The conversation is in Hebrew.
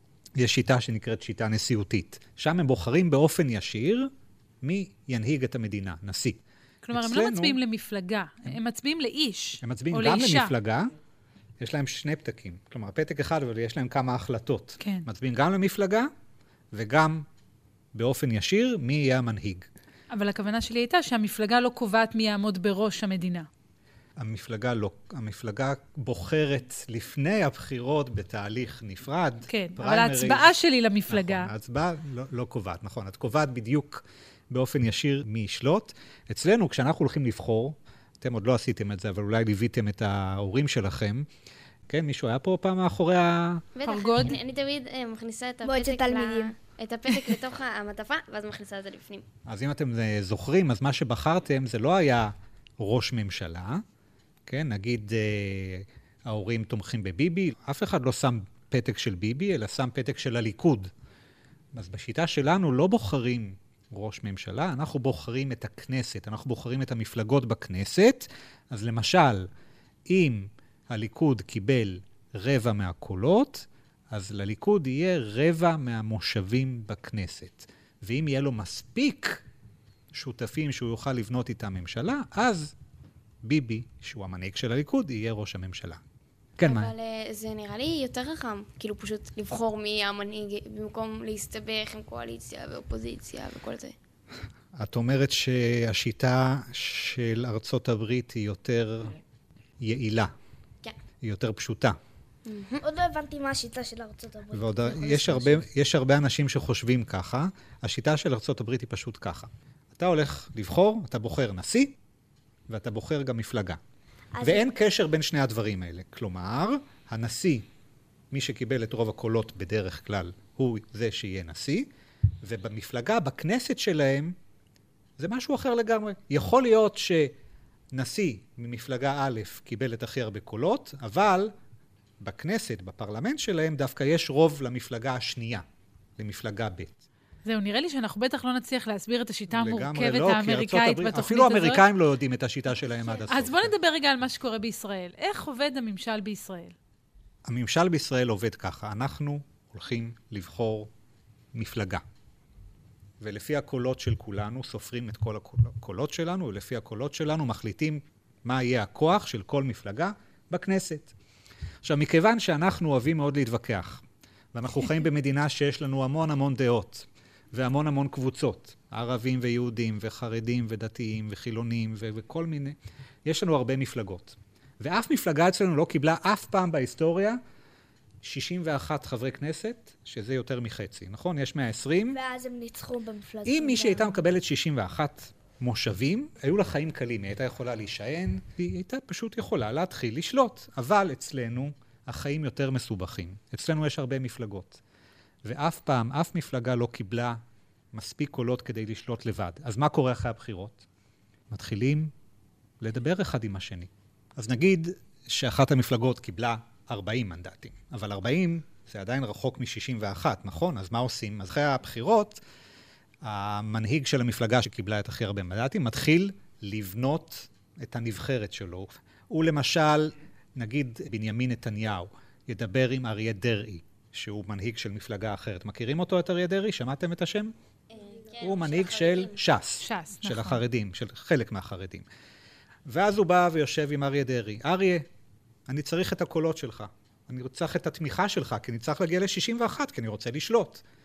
יש שיטה שנקראת שיטה נשיאותית. שם הם בוחרים באופן ישיר מי ינהיג את המדינה, נשיא. כלומר, הם לא אצלנו- מצביעים למפלגה, הם מצביעים לאיש, הם מצביעים גם לאישה. למפלגה, יש להם שני פתקים. כלומר, פתק אחד, אבל יש להם כמה החלטות. כן. מצביעים גם למפלגה וגם באופן ישיר מי יהיה המנהיג. אבל הכוונה שלי הייתה שהמפלגה לא קובעת מי יעמוד בראש המדינה. המפלגה לא, המפלגה בוחרת לפני הבחירות בתהליך נפרד. כן, אבל פריימריז. ההצבעה שלי למפלגה... נכון, ההצבעה לא, לא קובעת, נכון. את קובעת בדיוק באופן ישיר מי ישלוט. אצלנו, כשאנחנו הולכים לבחור, אתם עוד לא עשיתם את זה, אבל אולי ליוויתם את ההורים שלכם, כן, מישהו היה פה פעם מאחורי ה... בטח? אני, אני תמיד אה, מכניסה את הפתק. את הפתק לתוך המעטפה, ואז מכניסה את זה לפנים. אז אם אתם אה, זוכרים, אז מה שבחרתם זה לא היה ראש ממשלה, כן? נגיד אה, ההורים תומכים בביבי, אף אחד לא שם פתק של ביבי, אלא שם פתק של הליכוד. אז בשיטה שלנו לא בוחרים ראש ממשלה, אנחנו בוחרים את הכנסת, אנחנו בוחרים את המפלגות בכנסת. אז למשל, אם הליכוד קיבל רבע מהקולות, אז לליכוד יהיה רבע מהמושבים בכנסת. ואם יהיה לו מספיק שותפים שהוא יוכל לבנות איתם ממשלה, אז ביבי, שהוא המנהיג של הליכוד, יהיה ראש הממשלה. כן, מה? אבל אה, זה נראה לי יותר חכם, כאילו פשוט לבחור מי המנהיג, במקום להסתבך עם קואליציה ואופוזיציה וכל זה. את אומרת שהשיטה של ארצות הברית היא יותר יעילה. כן. היא יותר פשוטה. עוד לא הבנתי מה השיטה של ארצות הברית. ועוד יש הרבה, יש הרבה אנשים שחושבים ככה. השיטה של ארה"ב היא פשוט ככה. אתה הולך לבחור, אתה בוחר נשיא, ואתה בוחר גם מפלגה. ואין קשר בין שני הדברים האלה. כלומר, הנשיא, מי שקיבל את רוב הקולות בדרך כלל, הוא זה שיהיה נשיא, ובמפלגה, בכנסת שלהם, זה משהו אחר לגמרי. יכול להיות שנשיא ממפלגה א' קיבל את הכי הרבה קולות, אבל בכנסת, בפרלמנט שלהם, דווקא יש רוב למפלגה השנייה, למפלגה ב'. זהו, נראה לי שאנחנו בטח לא נצליח להסביר את השיטה המורכבת לא, האמריקאית הברית- בתוכנית אפילו הזאת. האמריקאים לא יודעים את השיטה שלהם עד הסוף. אז בואו נדבר רגע על מה שקורה בישראל. איך עובד הממשל בישראל? הממשל בישראל עובד ככה, אנחנו הולכים לבחור מפלגה. ולפי הקולות של כולנו, סופרים את כל הקולות שלנו, ולפי הקולות שלנו מחליטים מה יהיה הכוח של כל מפלגה בכנסת. עכשיו, מכיוון שאנחנו אוהבים מאוד להתווכח, ואנחנו חיים במדינה שיש לנו המון המון דעות, והמון המון קבוצות, ערבים ויהודים, וחרדים ודתיים, וחילונים, ו- וכל מיני, יש לנו הרבה מפלגות. ואף מפלגה אצלנו לא קיבלה אף פעם בהיסטוריה 61 חברי כנסת, שזה יותר מחצי, נכון? יש 120. ואז הם ניצחו במפלגה. אם מישהי הייתה מקבלת 61 מושבים, היו לה חיים קלים, היא הייתה יכולה להישען, היא הייתה פשוט יכולה להתחיל לשלוט. אבל אצלנו החיים יותר מסובכים. אצלנו יש הרבה מפלגות. ואף פעם, אף מפלגה לא קיבלה מספיק קולות כדי לשלוט לבד. אז מה קורה אחרי הבחירות? מתחילים לדבר אחד עם השני. אז נגיד שאחת המפלגות קיבלה 40 מנדטים, אבל 40 זה עדיין רחוק מ-61, נכון? אז מה עושים? אז אחרי הבחירות, המנהיג של המפלגה שקיבלה את הכי הרבה מנדטים מתחיל לבנות את הנבחרת שלו. הוא למשל, נגיד בנימין נתניהו, ידבר עם אריה דרעי, שהוא מנהיג של מפלגה אחרת. מכירים אותו, את אריה דרעי? שמעתם את השם? הוא מנהיג של ש"ס. ש"ס, של נכון. החרדים, של חלק מהחרדים. ואז הוא בא ויושב עם אריה דרעי. אריה, אני צריך את הקולות שלך. אני צריך את התמיכה שלך, כי אני צריך להגיע ל-61, כי אני רוצה לשלוט.